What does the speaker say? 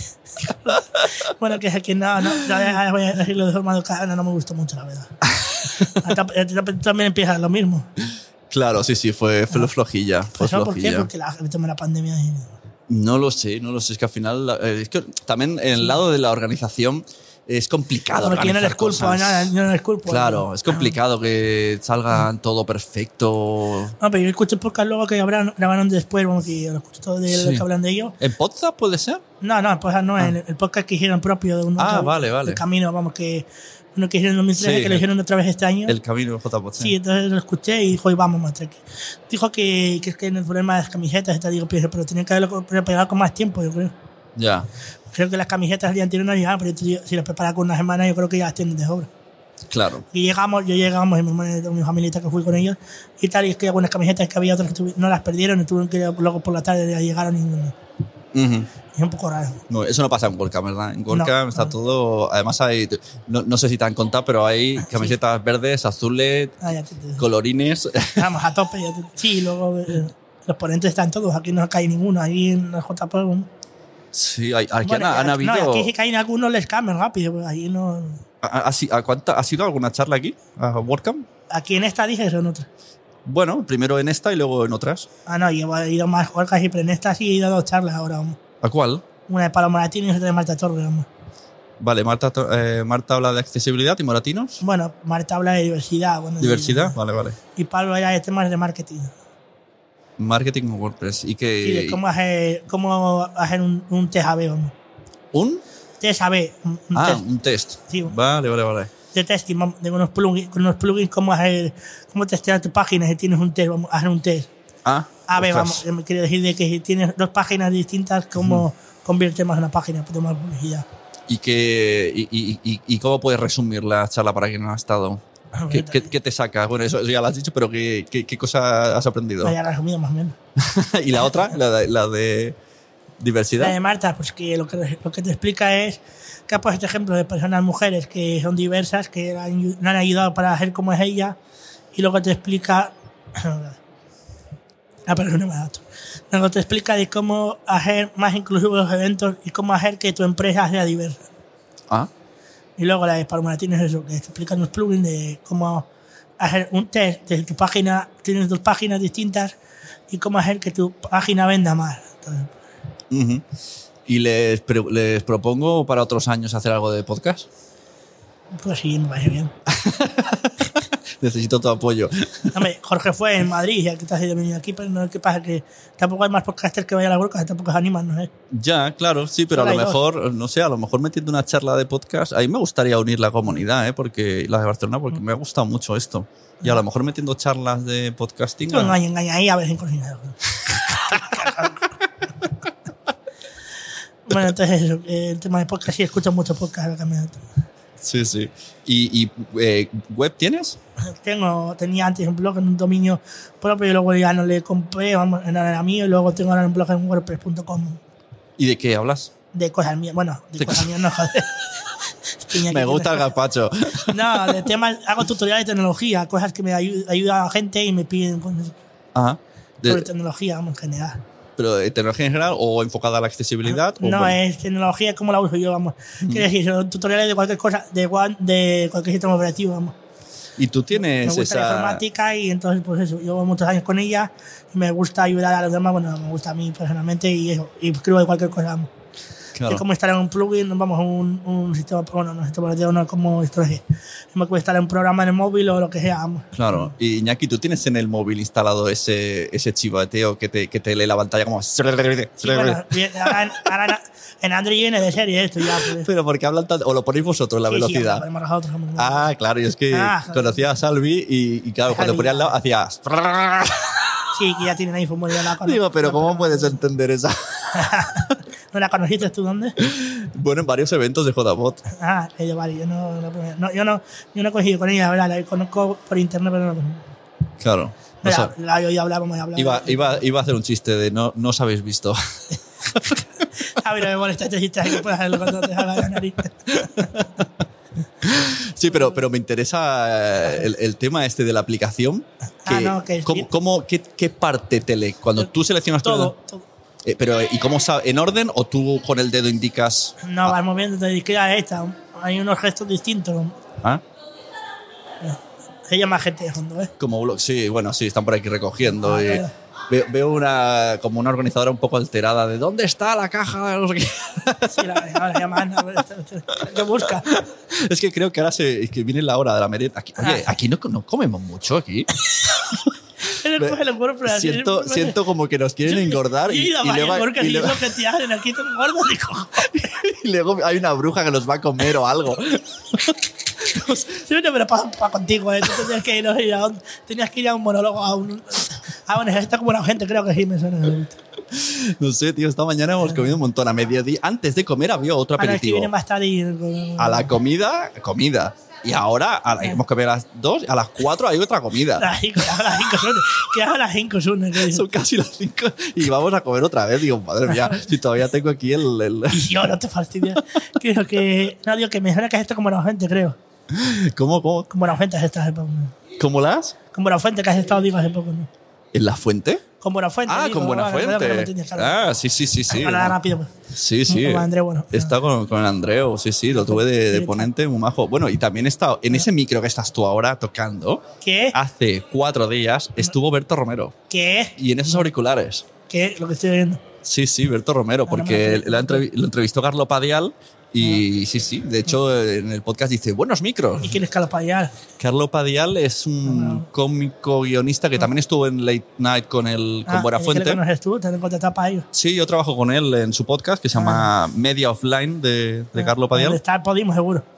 Bueno, que es que no, no. Ya, ya voy a decirlo de forma educada, no, no me gustó mucho, la verdad. Ah, tam- eh, tam- También empieza lo mismo. Pues Claro, sí, sí, fue, fue flojilla. Fue ¿Eso Pues por qué? flojilla. Porque la gente la pandemia. y- No lo sé, no lo sé. Es que al final. eh, es que también el lado de la organización es complicado. Porque yo no organizar les culpo, cosas. nada, yo no les culpo. Claro, es complicado que salga todo perfecto. No, Ah, pero yo escuché el podcast luego que habrán- grabaron después, como que lo escuché todo de lo Sí. que hablan de ellos. ¿En Podzap puede ser? No, no, pues no, el, el podcast que hicieron propio de un Ah, otro- vale, vale. El camino, vamos, que uno que hicieron en 2013, Sí, que lo hicieron otra vez este año. El camino de JPOT. sí, entonces lo escuché y dijo, "Y vamos, maestro. que- Dijo que, que es que el problema de las camisetas, y tal, digo, pero, pero tenían que haberlo co- preparado con más tiempo, yo creo. Ya. Creo que las camisetas del día anterior no llegaban, pero yo- si las preparas con una semana, yo creo que ya las tienen de sobra. Claro. Y llegamos, yo llegamos, y mi, hermana- mi familita que fui con ellos, y tal, y es que algunas camisetas que había otras que tuvi- no las perdieron, y tuvieron que luego por la tarde ya llegaron y Ujú. es un poco raro. No, eso no pasa en Golcam, ¿verdad? En Golcam No, está no. todo. Además, hay. No, no sé si te han contado, pero hay camisetas verdes, azules, Ah, ya te- te- colorines. Vamos a tope. ya te- Sí, luego eh, los ponentes están todos. Aquí no cae ninguno. Ahí en la JP. Bueno, Sí, hay- aquí han, y han aquí- no, habido. aquí si caen algunos les cambian rápido. pero Ahí no. ¿Ha, ha si- a cuánta- ¿Ha sido alguna charla aquí? ¿A WordCamp? Aquí en esta dije son otros. Bueno, primero en esta y luego en otras. Ah, no, yo he ido más orcas y pero en esta sí he ido a dos charlas ahora. vamos. ¿A cuál? Una de Paloma Latino y otra de Marta Torres. vamos. Vale, Marta, to- eh, Marta habla de accesibilidad y moratinos. Bueno, Marta habla de diversidad. Bueno, Diversidad, Y, vale, vale. y Pablo habla de temas de marketing. Marketing en WordPress. ¿Y que Sí, de cómo hacer, cómo hacer un, un TSAB. Vamos. ¿Un? TSAB. Un, un ah, test un test. Sí. Vale, vale, vale. de testing, vamos, de unos plugins, con unos plugins cómo hacer, cómo testear tu página si tienes un test, vamos a hacer un test. Ah, A ver, ostras. vamos, me quiero decir de que si tienes dos páginas distintas, cómo convierte más una página para tomar publicidad. ¿Y, que, y, y- y- y cómo puedes resumir la charla para quien no ha estado? ¿Qué, qué- qué te saca? Bueno, eso, eso ya lo has dicho, pero ¿qué, qué, qué cosa has aprendido? Vaya resumido más o menos. ¿Y la otra? ¿La de, la de La diversidad? de Marta, pues que lo que, lo que te explica es que ha puesto este ejemplo de personas, mujeres que son diversas, que la han, ayu- la han ayudado para hacer como es ella, y luego te explica No, pero eso ah, no es barato. Luego te explica de cómo hacer más inclusivos los eventos y cómo hacer que tu empresa sea diversa. Ah, Y luego la de Palmaratino es eso, que te explican los plugins de cómo hacer un test de tu página, tienes dos páginas distintas y cómo hacer que tu página venda más. Entonces, ujú. ¿Y les, pre- les propongo para otros años hacer algo de podcast? pues sí, me parece bien. Necesito tu apoyo. Hombre, Jorge fue en Madrid, ya que te has ido venido aquí, pero no es que pasa que tampoco hay más podcasters que vayan a la broca, tampoco se animan, no ¿Eh? sé. Ya, claro, sí, pero a Solo lo hay dos. mejor, no sé, a lo mejor metiendo una charla de podcast, ahí me gustaría unir la comunidad, ¿eh? Porque la de Barcelona, Mm. porque me ha gustado mucho esto. Y a lo mejor metiendo charlas de podcasting. Tú a- engaña, engaña ahí a ver si consigue algo. Bueno, entonces eso, eh, el tema de podcast, sí escucho mucho podcast. ahora también. Sí, sí. ¿Y, y, eh, web tienes? Tengo, tenía antes un blog en un dominio propio y luego ya no le compré, vamos, no era mío, y luego tengo ahora un blog en wordpress.com ¿Y de qué hablas? de cosas mías, bueno, de De cosas cosas- mías no, joder. Tenía Me que gusta el tener- gazpacho. No, de temas, hago tutoriales de tecnología, cosas que me ayu- ayudan a gente y me piden cosas Ajá. Ah, De- sobre tecnología vamos, en general. ¿Pero de tecnología en general o enfocada a la accesibilidad? o No, bueno, es tecnología como la uso yo, vamos. Quiero decir, son tutoriales de cualquier cosa, de, guan- de cualquier sistema operativo, vamos. ¿Y tú Me tienes gusta la esa...? informática y entonces, pues eso, llevo muchos años con ella y me gusta ayudar a los demás, bueno, me gusta a mí personalmente y eso, y escribo de cualquier cosa, vamos. Claro. Es como instalar un plugin, vamos, un, un sistema, bueno, no sistema operativo, no como esto es, me puede instalar un programa en el móvil o lo que sea, vamos. Claro, y Iñaki, ¿tú tienes en el móvil instalado ese, ese chivateo que te, que te lee la pantalla como... Sí, bueno, bien, ahora en, ahora en- en Android viene de serie esto ya. Pues, Pero porque hablan tanto... ¿O lo ponéis vosotros la Sí, sí, velocidad? lo ponemos nosotros, vamos. ah, claro, yo es que Ah, joder. conocía a Salvi y, y claro, cuando Salvi. ponía al lado hacía... Sí, que ya tienen iPhone muy bien. la cono- Digo, pero la ¿cómo cono- puedes entender esa...? ¿No la conociste tú dónde? Bueno, en varios eventos de JBot. Ah, ella, vale, yo no, la primera- no, yo no, yo no he coincidido con ella, la verdad, la conozco por internet, pero no la conozco. Claro. no Mira, sab- la he oído hablar, vamos a hablar. iba, iba, iba a hacer un chiste de no, no os habéis visto. A mí no me molesta este chiste, así que puedes hacerlo cuando te salga de la nariz. Sí, pero, pero me interesa eh, el, el tema este de la aplicación. Ah, no, que- ¿cómo, cómo- qué, qué parte te lee? Cuando tú seleccionas tu- Todo, todo. Eh, pero, eh, ¿y cómo sa- ¿En orden o tú con el dedo indicas? No, vas moviendo de izquierda a esta. Hay unos gestos distintos. ¿Ah? Se llama gente de fondo, ¿eh? Como blog. Sí, bueno, sí, están por aquí recogiendo. Ah, y claro. ve- Veo una, como una organizadora un poco alterada de ¿dónde está la caja? No sé qué. Sí, la, ahora se llama Ana. pero esto- esto- ¿Qué busca? Es que creo que ahora se, es que viene la hora de la merienda. Aquí, oye, Ah. aquí no, no comemos mucho aquí. Él Me- coge los cuerpos así, siento, él- siento como que nos quieren engordar Yo he y, ido a y varias luego, porque y si es luego- lo que te hacen aquí te engordo, digo. y luego hay una bruja que nos va a comer o algo. Sí, no, pero para contigo, ¿eh? Tú tenías que, ir, no sé, a un, tenías que ir a un monólogo, a un... Ah, bueno, está como la gente, creo que sí, me suena. Ah, que lo he visto. No sé, tío, esta mañana hemos comido un montón. A mediodía, antes de comer había otro Ah, no, Ah. es que aperitivo. viene más tarde y... A la comida, comida. Y ahora, a la- hemos comido a las 2, a las 4 hay otra A comida. las 5, a las 5 son. Que a las 5 son. que- Son casi las 5 y vamos a comer otra vez. Digo, madre mía, si todavía tengo aquí el... el- Y yo, no te fastidies. Creo que... No, digo que me suena que es esto como la gente, creo. ¿Cómo, cómo, Como la gente es esta hace poco. ¿no? cómo las? Como la fuente que has estado, digo, hace poco, ¿no? ¿En la fuente? Con buena fuente. Ah, digo, con buena bueno, creo que no me fuente. entiendes, claro. Ah, sí, sí, sí, sí. Ahora rápido. pues. Sí, sí. Como Andreu, bueno. Está con, con Andreu, sí, sí, lo tuve de, de ponente, muy majo. Bueno, y también está en ese micro que estás tú ahora tocando, ¿Qué? hace cuatro días estuvo Berto Romero. ¿Qué? Y en esos auriculares. ¿Qué? Lo que estoy viendo. Sí, sí, Berto Romero, Ahora porque me lo- la entrevi- lo entrevistó Carlo Padial Ah. y sí, sí, de hecho en el podcast dice buenos micros. ¿Y quién es Carlos Padial? Carlo Padial es un Bueno. cómico guionista que también estuvo en Late Night con el con Ah, ¿y Buenafuente. quién le conoces tú? Te han contratado para ellos. Sí, yo trabajo con él en su podcast que se llama Ah. Media Offline de, de Carlo Donde Padial. está el Podimo, seguro.